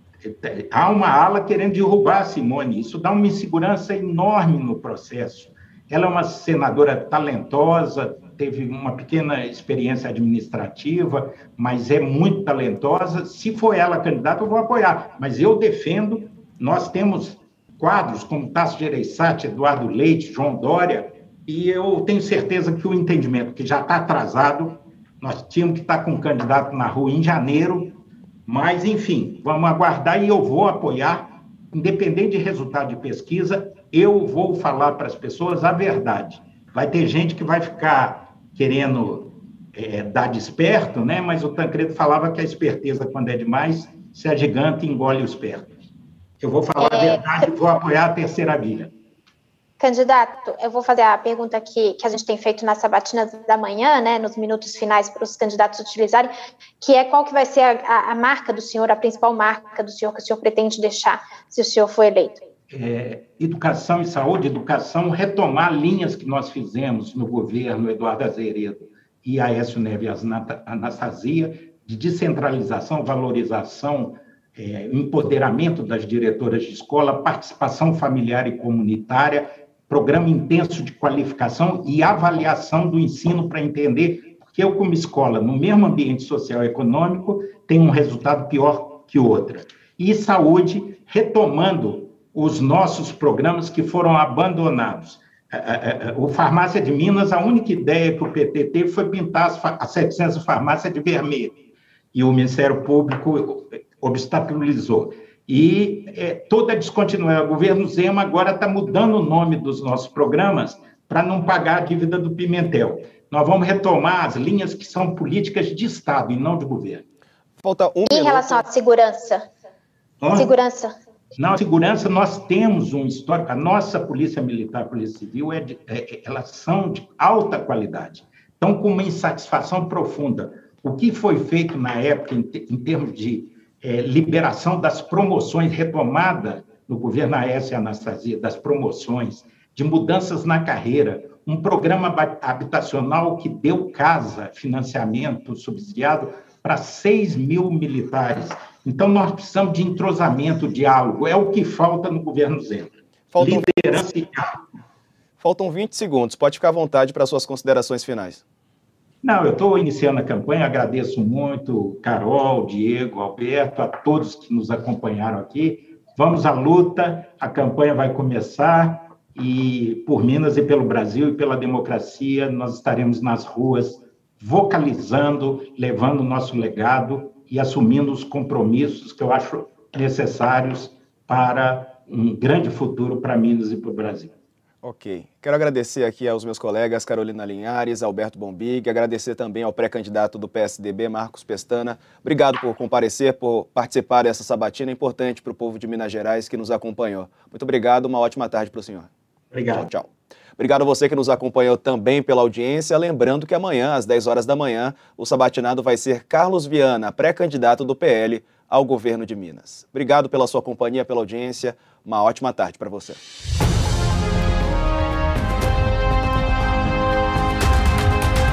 Há uma ala querendo derrubar Simone. Isso dá uma insegurança enorme no processo. Ela é uma senadora talentosa, teve uma pequena experiência administrativa, mas é muito talentosa. Se for ela candidata, eu vou apoiar. Mas eu defendo, nós temos quadros como Tasso Gereissati, Eduardo Leite, João Dória, e eu tenho certeza que o entendimento, que já está atrasado, nós tínhamos que estar com um candidato na rua em janeiro, mas, enfim, vamos aguardar e eu vou apoiar, independente de resultado de pesquisa, eu vou falar para as pessoas a verdade. Vai ter gente que vai ficar querendo é, dar desperto, né? mas o Tancredo falava que a esperteza, quando é demais, se agiganta e engole o esperto. Eu vou falar é... a verdade e vou apoiar a terceira via. Candidato, eu vou fazer a pergunta que, que a gente tem feito nas sabatinas da manhã, né, nos minutos finais para os candidatos utilizarem, que é qual que vai ser a, a, marca do senhor, a principal marca do senhor que o senhor pretende deixar se o senhor for eleito? É, educação e saúde, educação, retomar linhas que nós fizemos no governo Eduardo Azeredo e Aécio Neves Anastasia, de descentralização, valorização, é, empoderamento das diretoras de escola, participação familiar e comunitária, programa intenso de qualificação e avaliação do ensino para entender que eu, como escola, no mesmo ambiente social e econômico, tenho um resultado pior que outra. E saúde, retomando os nossos programas que foram abandonados. É, é, é, o Farmácia de Minas, a única ideia que o PT teve foi pintar as 700 farmácias de vermelho. E o Ministério Público obstaculizou. E é, toda a descontinuidade. O governo Zema agora está mudando o nome dos nossos programas para não pagar a dívida do Pimentel. Nós vamos retomar as linhas que são políticas de Estado e não de governo. Falta um em minuto. relação à segurança. Hã? Segurança. Não, segurança, nós temos um histórico. A nossa Polícia Militar, a Polícia Civil, é de, é, elas são de alta qualidade. Então, com uma insatisfação profunda. O que foi feito na época, em, em termos de é, liberação das promoções, retomada no governo Aécio e Anastasia, das promoções, de mudanças na carreira, um programa habitacional que deu casa, financiamento subsidiado para 6 mil militares. Então, nós precisamos de entrosamento, diálogo, é o que falta no governo Zema. Faltam Liderança 20... e Faltam 20 segundos, pode ficar à vontade para suas considerações finais. Não, eu estou iniciando a campanha, agradeço muito, Carol, Diego, Alberto, a todos que nos acompanharam aqui. Vamos à luta, a campanha vai começar e por Minas e pelo Brasil e pela democracia, nós estaremos nas ruas vocalizando, levando o nosso legado e assumindo os compromissos que eu acho necessários para um grande futuro para Minas e para o Brasil. Ok. Quero agradecer aqui aos meus colegas Carolina Linhares, Alberto Bombig, agradecer também ao pré-candidato do PSDB, Marcos Pestana. Obrigado por comparecer, por participar dessa sabatina importante para o povo de Minas Gerais que nos acompanhou. Muito obrigado, uma ótima tarde para o senhor. Obrigado. Tchau, tchau. Obrigado a você que nos acompanhou também pela audiência. Lembrando que amanhã, às 10 horas da manhã, o sabatinado vai ser Carlos Viana, pré-candidato do PL ao governo de Minas. Obrigado pela sua companhia, pela audiência. Uma ótima tarde para você.